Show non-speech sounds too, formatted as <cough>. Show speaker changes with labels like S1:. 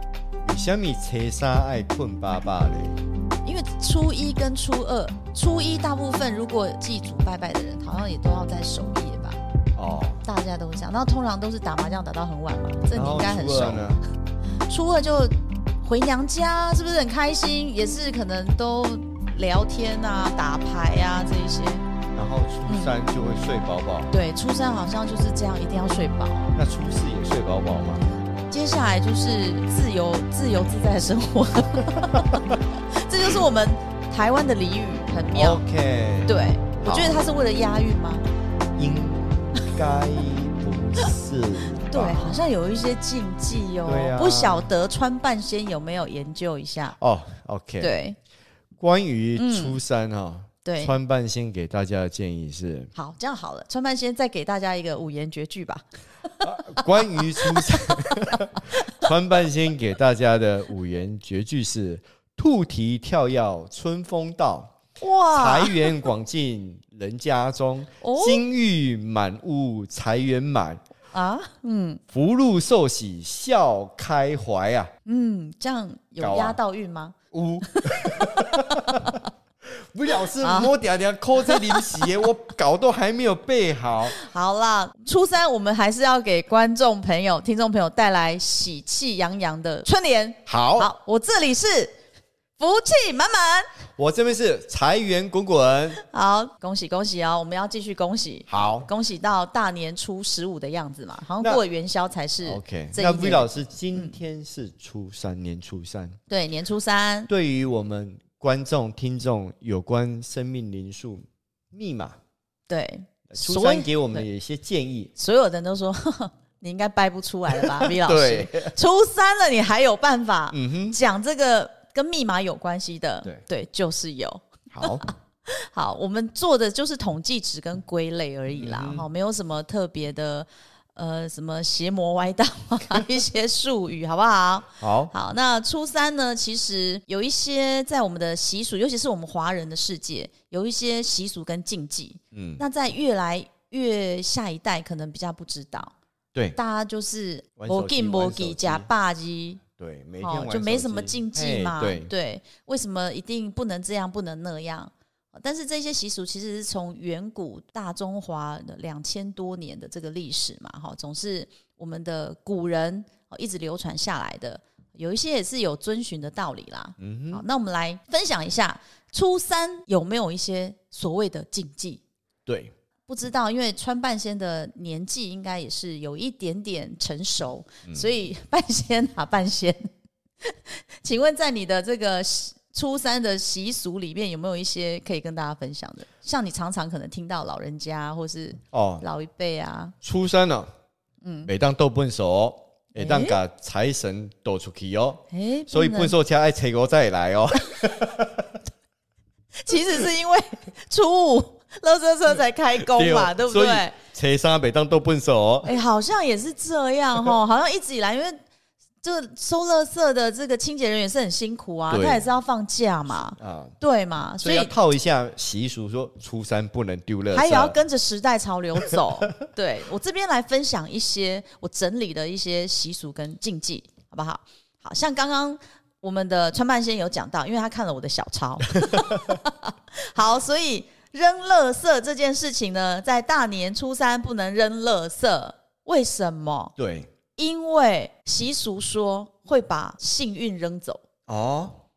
S1: 为什么初三爱困爸爸嘞？
S2: 因为初一跟初二，初一大部分如果祭祖拜拜的人，好像也都要在守夜吧，
S1: 哦，
S2: 大家都这样。那通常都是打麻将打到很晚嘛，这你应
S1: 然后
S2: 该很
S1: 初
S2: 熟
S1: 二。呢？
S2: 初二就回娘家，是不是很开心？也是可能都聊天啊、打牌啊这一些。
S1: 然后初三就会睡饱饱，
S2: 对，初三好像就是这样，一定要睡饱。
S1: 那初四也睡饱饱吗？
S2: 接下来就是自由、自由自在的生 <laughs> 活，这就是我们台湾的俚语，很妙。
S1: OK，，
S2: 对，我
S1: 好
S2: 觉得他是为了押韵吗？
S1: 应该不是吧。
S2: <laughs> 对，好像有一些禁忌哦，
S1: 对啊
S2: 不晓得川半仙有没有研究一下？
S1: 哦，OK，，
S2: 对
S1: 关于
S2: 嗯
S1: 初三哈、
S2: 对，
S1: 川半仙给大家的建议是，
S2: 好，这样好了，川半仙再给大家一个五言绝句吧。
S1: 关于初三， <laughs> 川半仙给大家的五言绝句是：兔蹄跳跃春风到，
S2: 哇
S1: 财，源广进人家中，
S2: 啊哦
S1: 金玉满屋财源满，
S2: 啊，嗯
S1: 福禄寿喜笑开怀啊！
S2: 嗯，这样有
S1: 搞啊
S2: 压到韵吗？
S1: 呜， <laughs> 吴老师
S2: 啊，
S1: 我点点抠这临
S2: <laughs>
S1: 时，我稿都还没有背好。
S2: 好啦，初三我们还是要给观众朋友、听众朋友带来喜气洋洋的春联。
S1: 好，
S2: 好，我这里是福气满满。
S1: 我这边是财源滚滚。
S2: 好，恭喜恭喜哦！我们要继续恭喜，
S1: 好
S2: 恭喜到大年初十五的样子嘛，好像
S1: 那
S2: 过了元宵才是
S1: ，OK。
S2: 这
S1: 那
S2: 一
S1: V
S2: 年
S1: 老师今天是初三，年初三。
S2: 对年初三，
S1: 对于我们观众、听众有关生命灵数密码，
S2: 对，
S1: 初
S2: 所
S1: 三
S2: 以
S1: 给我们
S2: 对
S1: 有一些建议。
S2: 所有人都说 <laughs> 呵呵你应该掰不出来了
S1: <laughs>
S2: 吧，V 老师
S1: 对，，
S2: 初三了你还有办法？
S1: 嗯哼，
S2: 讲这个跟密码有关系的，
S1: 对
S2: 就是有。
S1: 好，
S2: 好，我们做的就是统计值跟归类而已啦，哈、
S1: 嗯
S2: 没有什么特别的，呃，什么邪魔歪道啊，一些术语，好不好？ <laughs>
S1: 好，
S2: 好，那初三呢，其实有一些在我们的习俗，尤其是我们华人的世界，有一些习俗跟禁忌，
S1: 嗯，
S2: 那在越来越下一代可能比较不知道，
S1: 对
S2: 大家就是
S1: 玩手机玩手机
S2: 假霸机。
S1: 对，每天
S2: 哦
S1: 玩，
S2: 就
S1: 手
S2: 没
S1: 机
S2: 什么禁忌
S1: 嘿
S2: 嘛。
S1: 哎对，
S2: 为什么一定不能这样，不能那样？但是这些习俗其实是从远古大中华两千多年的这个历史嘛，哈，总是我们的古人哦一直流传下来的，有一些也是有遵循的道理啦。
S1: 嗯
S2: 好
S1: 哼，，
S2: 那我们来分享一下初三有没有一些所谓的禁忌？
S1: 对，
S2: 不知道，因为川半仙的年纪应该也是有一点点成熟，
S1: 嗯
S2: 所以半仙啊半仙， <laughs> 请问在你的这个习初三的习俗里面，有没有一些可以跟大家分享的？像你常常可能听到老人家或是
S1: 哦，
S2: 老一辈啊，
S1: 初三呢，
S2: 嗯
S1: 嗯，每当斗笨手，哦每当
S2: 诶
S1: 把财神抖出去哦，
S2: 哎、
S1: 所以
S2: 不
S1: 笨
S2: 能
S1: 手家爱切我再来哦。 <laughs>
S2: 其实是因为 <laughs> 初五垃圾车才开工嘛，对
S1: <laughs> 对
S2: 不对？
S1: 哦所以
S2: 哎、
S1: 初三每当斗笨手，
S2: 好像也是这样哦，好像一直以来因为。就是收垃圾的这个清洁人员是很辛苦啊，
S1: 对
S2: 他也是要放假嘛。
S1: 啊，
S2: 对嘛？所
S1: 所以
S2: 以
S1: 要套一下习俗，说初三不能丢垃圾，
S2: 还有要跟着时代潮流走。
S1: <laughs>
S2: 对我这边来分享一些我整理的一些习俗跟禁忌，好不好？好像刚刚我们的川半仙有讲到，因为他看了我的小
S1: <laughs>
S2: 抄。 <laughs> 好，所以扔垃圾这件事情呢，在大年初三不能扔垃圾，为什么？
S1: 对
S2: 因为习俗说会把幸运扔走，
S1: 哦，